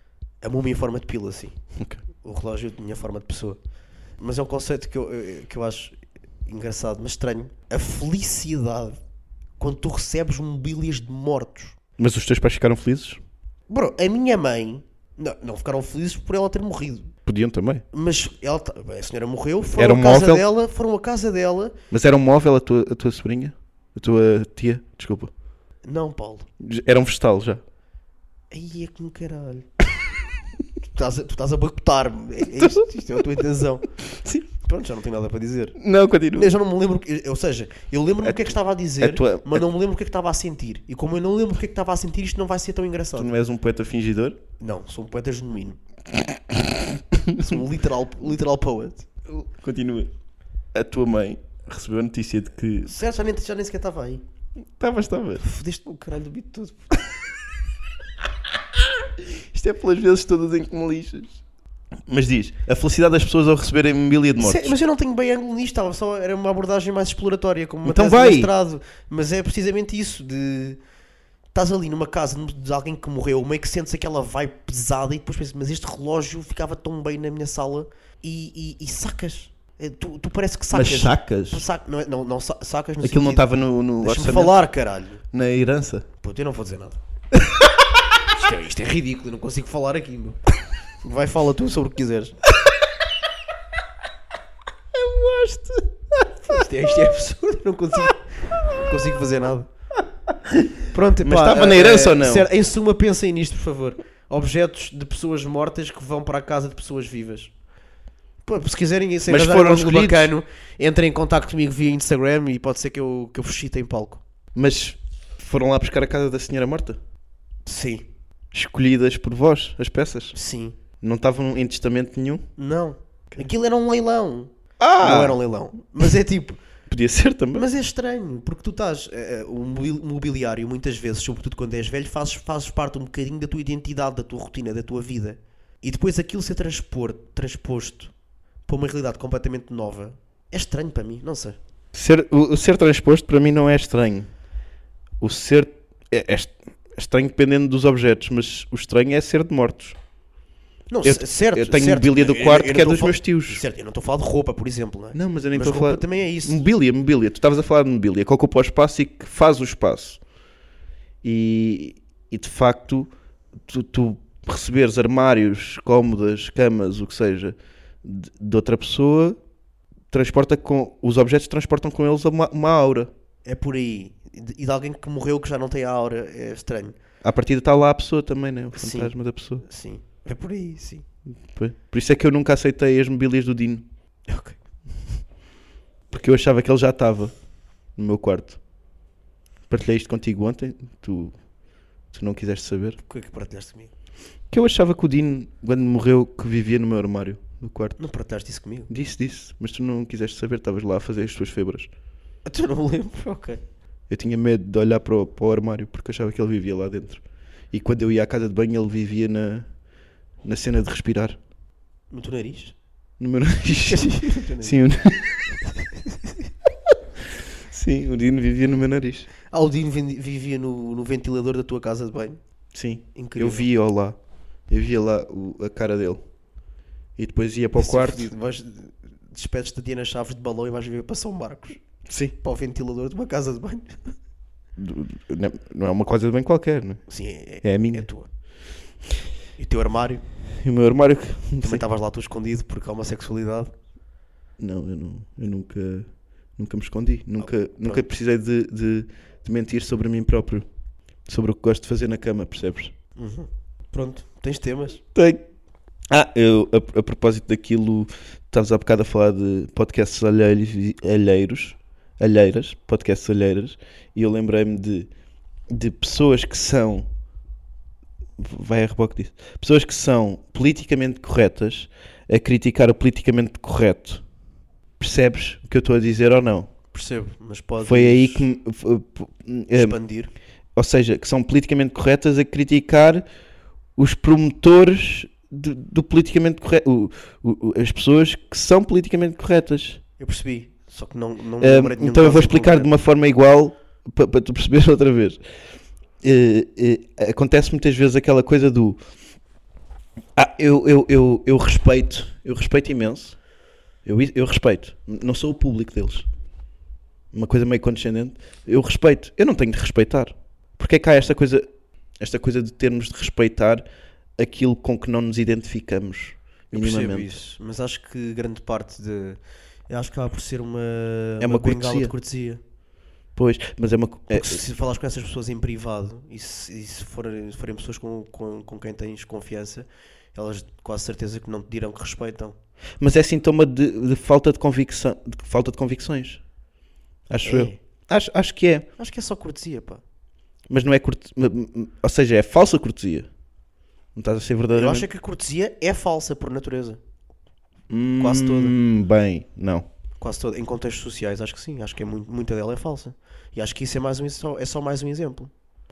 A múmia em forma de pila, sim. Ok. O relógio tinha forma de pessoa. Mas é um conceito que eu, eu- que eu acho engraçado, mas estranho. A felicidade quando tu recebes mobílias de mortos. Mas os teus pais ficaram felizes? Bro, a minha mãe. Não, não ficaram felizes por ela ter morrido. Podiam também. Mas ela, ta- a senhora morreu, foram Era à um casa móvel? dela, foram à casa dela. Mas era um móvel a tua, a tua sobrinha? A tua tia? Desculpa. Não, Paulo. J- Era um vestal já. Aí é que me caralho. tu, estás a, tu estás a boicotar-me. É, é isto, isto é a tua intenção. Sim. Pronto, já não tenho nada para dizer. Não, continua. Eu já não me lembro, eu- ou seja, eu lembro-me o que é que estava a dizer, a tua- mas a- não me lembro o que é que estava a sentir. E como eu não lembro o que é que estava a sentir, isto não vai ser tão Tu engraçado. não és um poeta fingidor? Não, sou um poeta genuíno. sou um literal, literal poet. Continua. A tua mãe recebeu a notícia de que. Certo, já nem, já nem sequer estava aí. Estavas, estavas. Fodeste-me o caralho do beat todo. Isto é pelas vezes todas em que me lixas. Mas diz, a felicidade das pessoas ao receberem mobília de mortos. Sim, mas eu não tenho bem ângulo nisto, estava só, era uma abordagem mais exploratória, como uma Então tese de vai. mestrado. Mas é precisamente isso, de... Estás ali numa casa de alguém que morreu, meio que sentes aquela vibe pesada e depois pensas, mas este relógio ficava tão bem na minha sala e, e- e sacas. Eh, Tu, tu parece que sacas. Mas sacas? Sac- não, é- não, não sa- sacas no Aquilo não sentido- estava no, no Deixa-me orçamento, falar, caralho. na herança. Puto, eu não vou dizer nada. isto, é, isto é ridículo, eu não consigo falar aqui, meu. Vai, fala tu sobre o que quiseres. É um Isto é, isto é absurdo, eu não consigo, não consigo fazer nada. Pronto, Mas pá, estava na eh, herança eh, ou não? sério, em suma, pensem nisto, por favor. Objetos de pessoas mortas que vão para a casa de pessoas vivas. Pô, se quiserem ser Mas um foram ângulo escolhidos? bacano, entrem em contato comigo via Instagram e pode ser que eu, que eu vos cite em palco. Mas foram lá buscar a casa da senhora morta? Sim, Escolhidas por vós, as peças? sim. Não estavam em testamento nenhum? Não. Aquilo era um leilão. Ah! Não era um leilão. Mas é tipo. Podia ser também. Mas é estranho, porque tu estás. eh, eh, O mobil- mobiliário, muitas vezes, sobretudo quando és velho, fazes, fazes parte um bocadinho da tua identidade, da tua rotina, da tua vida. E depois aquilo ser transpor, transposto para uma realidade completamente nova é estranho para mim, não sei. Ser- o, o ser transposto para mim não é estranho. O ser. É, é est- é estranho dependendo dos objetos, mas o estranho é ser de mortos. Não, Eu- c- certo. eu tenho certo. mobília do Eu- eu- quarto eu que é não estou dos a fal- meus tios. Certo, eu não estou a falar de roupa, por exemplo, não é? Não, mas eu nem Mas estou a falar. roupa também é isso. Mobília, mobília. Tu estavas a falar de mobília, que ocupa o espaço e que faz o espaço. E, e de facto, tu, tu receberes armários, cômodas, camas, o que seja, de, de outra pessoa, transporta com. Os objetos transportam com eles uma, uma aura. É por aí. E de- E de alguém que morreu que já não tem a aura, é estranho. À partida está lá a pessoa também, né? O Sim. fantasma da pessoa. Sim. É por aí, sim. Pois. Por isso é que eu nunca aceitei as mobílias do Dino, Ok. porque eu achava que ele já estava no meu quarto. Partilhei isto contigo ontem, tu, tu não quiseste saber. O que é que partilhaste comigo? Que eu achava que o Dino, quando morreu, que vivia no meu armário, no quarto. Não partilhaste isso comigo? Disse, disse, mas tu não quiseste saber, estavas lá a fazer as tuas febras. Até não me lembro. Ok. Eu tinha medo de olhar para o, para o armário, porque eu achava que ele vivia lá dentro. E quando eu ia à casa de banho, ele vivia na, na cena de respirar. No teu nariz? No meu nariz. Sim, o... Sim, o Dino vivia no meu nariz. Aldino vivia no, no ventilador da tua casa de banho. Sim, Incrível. eu via-o lá. Eu via lá o- a cara dele. E depois ia para o Esse quarto. fudido, é Vais, despedes-te a Diana Chaves de balão e vais viver para São Marcos. Sim, Para o ventilador de uma casa de banho. do- do- não- não é uma coisa bem qualquer, né? Sim, é, É a minha. É tua. E o teu armário? E o meu armário. que- Também estavas lá tu escondido porque há uma sexualidade. Não, eu, não, eu nunca, nunca me escondi. Nunca, nunca precisei de, de- de mentir sobre mim próprio. Sobre o que gosto de fazer na cama, percebes? Pronto, tens temas. Tenho. Ah, eu, a, a propósito daquilo, estavas há bocado a falar de podcasts alheiros, e- alheiros alheiras, podcasts alheiras, e eu lembrei-me de, de pessoas que são. Vai a reboque disso. Pessoas que são politicamente corretas a criticar o politicamente correto. Percebes o que eu estou a dizer ou não? Percebo, mas podes Foi aí que. me- f- p- eh, expandir. ou seja, que são politicamente corretas a criticar os promotores do, do politicamente correto. o- o- o- As pessoas que são politicamente corretas. Eu percebi, só que não, não me Ah, lembrei de nenhum então eu vou caso explicar de concreto. uma forma igual para, tu perceberes outra vez. Eh, eh, acontece muitas vezes aquela coisa do ah, eu, eu, eu, eu respeito, eu respeito imenso, eu, i- eu respeito, não sou o público deles. Uma coisa meio condescendente, eu respeito, eu não tenho de respeitar. Porque é que há esta coisa, esta coisa de termos de respeitar aquilo com que não nos identificamos Eu percebo minimamente. isso, mas acho que grande parte de. Eu acho que acaba por ser uma. É uma bengala cortesia. de cortesia. Pois, mas é uma co- é- Porque se falas com essas pessoas em privado e se, e se forem, se forem pessoas com, com, com quem tens confiança, elas quase certeza que não te dirão que respeitam. Mas é sintoma de, de falta de convicção, de falta de convicções. Acho É. eu. Acho, acho que é, Acho que é só cortesia, pá. mas não é corte... ou seja, é falsa cortesia. Não estás a ser Eu verdadeiramente. acho é que a cortesia é falsa por natureza. Hum, quase toda. Bem, não. Quase toda. Em contextos sociais, acho que sim. Acho que é muito, muita dela é falsa. E acho que isso é, mais um, é, só, é só mais um exemplo.